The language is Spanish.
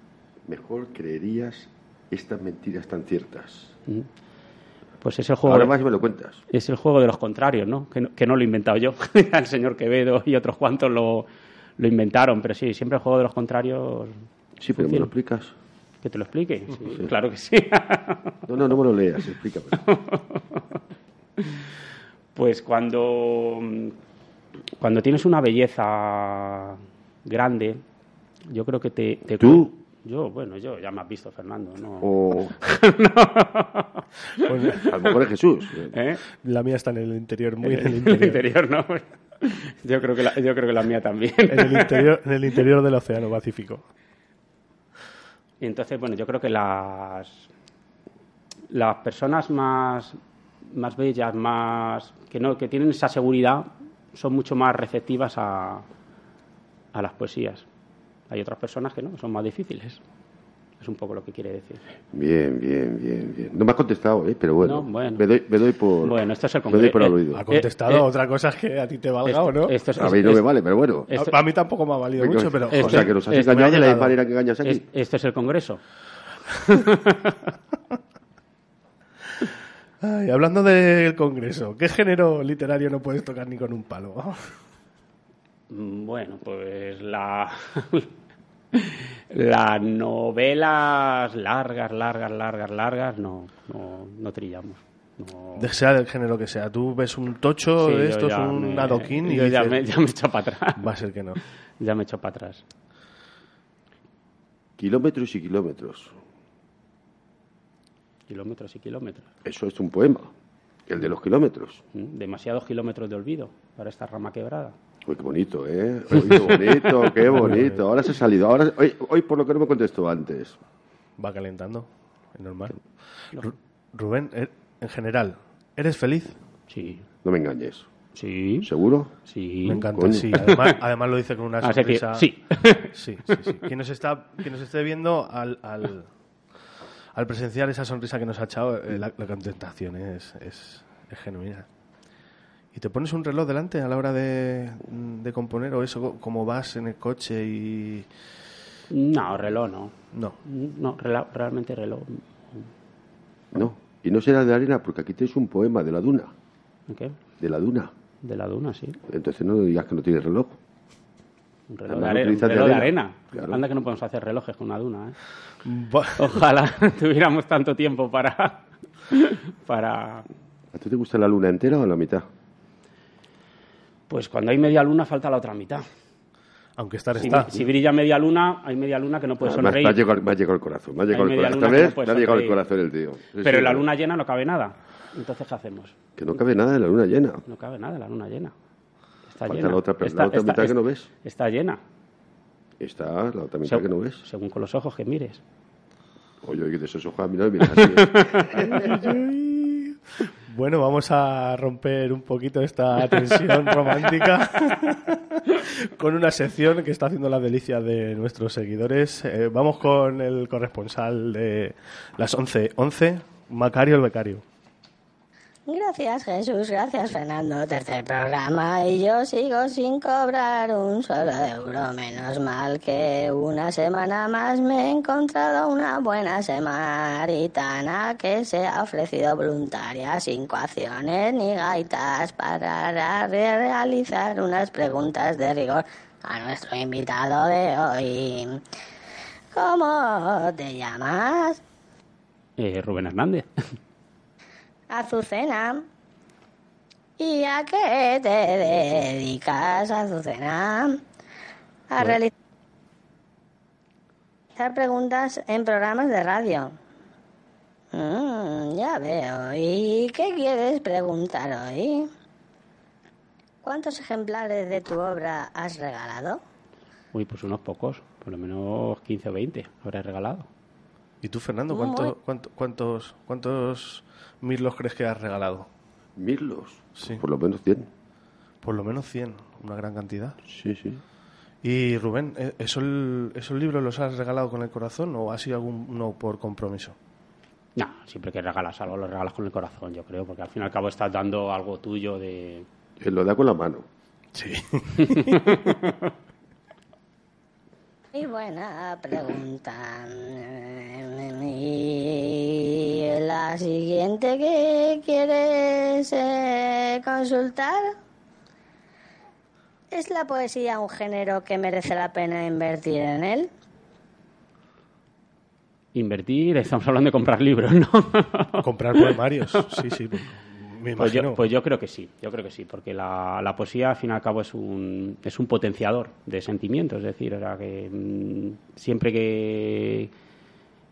mejor creerías estas mentiras tan ciertas. Pues es el juego. Ahora de- más me lo cuentas. es el juego de los contrarios, ¿no? Que no, que no lo he inventado yo. El señor Quevedo y otros cuantos lo, lo inventaron, pero sí, siempre el juego de los contrarios. Sí, pero me lo funciona. explicas. Que te lo explique. Sí, Claro que sí. No, no, no me lo leas, explícame. Pues cuando, cuando tienes una belleza grande, yo creo que te... te- ¿Tú? Oh. Yo, bueno, yo, ya me has visto, Fernando. No. O pues, a lo mejor es Jesús. ¿Eh? Pues La mía está en el interior, muy en el El interior. interior, no. Yo creo que la, yo creo que la mía también. En el interior, en el interior del Océano Pacífico. Y entonces, bueno, yo creo que las, las personas más, más bellas, más que, no, que tienen esa seguridad, son mucho más receptivas a, a las poesías. Hay otras personas que no, que son más difíciles. Es un poco lo que quiere decir. Bien, bien, bien, bien. No me has contestado, ¿eh? pero bueno. No, bueno. Me, doy, me doy por. Bueno, esto es el me doy por congre- aludido. Ha con- contestado eh. otra cosa es que a ti te valga Esto- o Pues no. esto es- A mí no me vale, pero bueno. esto- a, a mí tampoco me ha valido mucho, pero. o sea, joder, que nos has esto me ha engañado de la llegado. manera que engañas aquí. es- esto es el Congreso. ay, hablando del Congreso, ¿qué género literario no puedes tocar ni con un palo? Mm, Bueno, pues la. Las novelas largas, largas, largas, largas, no, no, no trillamos. No. De- sea del género que sea. Tú ves un tocho Sí, yo de estos, ya un me- adoquín y yo ya, dices, me, ya me echo para atrás. va a ser que no. Ya me echo para atrás. Kilómetros y kilómetros. Kilómetros y kilómetros. Eso es un poema. El de los kilómetros. Mm, Demasiados kilómetros de olvido para esta rama quebrada. Uy, qué bonito, ¿eh? Uy, qué bonito, qué bonito. Ahora se ha salido. Ahora, hoy, hoy por lo que no me contestó antes. Va calentando, es normal. Ru- Rubén, eh, en general, ¿eres feliz? Sí, No me engañes. sí, ¿Seguro? sí. Me encanta, coño. sí. Además, además lo dice con una Ah, sé que- sonrisa. sí. Sí, sí, sí. Quien nos, está, quien nos esté viendo al, al, al presenciar esa sonrisa que nos ha echado, eh, la, la contestación es, es, es genuina. ¿Y te pones un reloj delante a la hora de, de componer o eso, co- como vas en el coche y...? No, reloj no. No. No, rela- realmente reloj. No. Y no será de arena, porque aquí tienes un poema de la duna. ¿Qué? De la duna. De la duna, sí. Entonces no digas que no tienes reloj. Un Además, lo reloj, de arena, un utilizas de reloj de arena. arena. Claro. Anda que no podemos hacer relojes con una duna. ¿eh? Va- Ojalá tuviéramos tanto tiempo para, para... ¿A ti te gusta la luna entera o la mitad? Pues cuando hay media luna falta la otra mitad. Aunque estar Si, está. si brilla media luna, hay media luna que no puede Ah, me, me ha Pues sonreír. llegado, me ha llegado el corazón. Me ha llegado Hay el media corazón. luna que ¿Ves? no puede Me ha llegado el sonreír. corazón el tío. Sí, Pero sí, en la no. luna llena no cabe nada. Entonces, ¿qué hacemos? Que no cabe nada en la luna llena. No cabe nada en la luna llena. Está Falta llena. la otra- la otra mitad que no ves. Está llena. Está la otra mitad Seg- que no ves. Según con los ojos que mires. Oye, oye, que te esos ojos a mí no me miras así. Bueno, vamos a romper un poquito esta tensión romántica con una sección que está haciendo las delicias de nuestros seguidores. Eh, vamos con el corresponsal de las 11.11, 11, Macario el Becario. Gracias Jesús, gracias Fernando, tercer programa y yo sigo sin cobrar un solo euro, menos mal que una semana más me he encontrado una buena samaritana que se ha ofrecido voluntaria sin coacciones ni gaitas para re- realizar unas preguntas de rigor a nuestro invitado de hoy. ¿Cómo te llamas? Eh, Rubén Hernández. Azucena. ¿Y a qué te dedicas, Azucena? A realizar preguntas en programas de radio. Mm, ya veo. ¿Y qué quieres preguntar hoy? ¿Cuántos ejemplares de tu obra has regalado? Uy, pues unos pocos. Por lo menos 15 o 20 habré regalado. ¿Y tú, Fernando, Muy- cuánto, cuánto- cuántos, cuántos mirlos crees que has regalado? Mirlos. Sí. Por lo menos 100. Por lo menos 100, una gran cantidad. Sí, sí. Y Rubén, eh, ¿esos, esos libros los has regalado con el corazón o ha sido alguno por compromiso? No, siempre que regalas algo, lo regalas con el corazón, yo creo, porque al fin y al cabo estás dando algo tuyo de... Él lo da con la mano. Sí. Muy buena pregunta. Y la siguiente que quieres eh, consultar ¿Es la poesía un género que merece la pena invertir en él? Invertir, estamos hablando de comprar libros, ¿no? Comprar poemarios. Sí, sí. Me Pues imagino. yo, pues yo creo que sí, yo creo que sí, porque la, la poesía al fin y al cabo es un, es un potenciador de sentimientos, es decir, o sea, que mm, siempre que,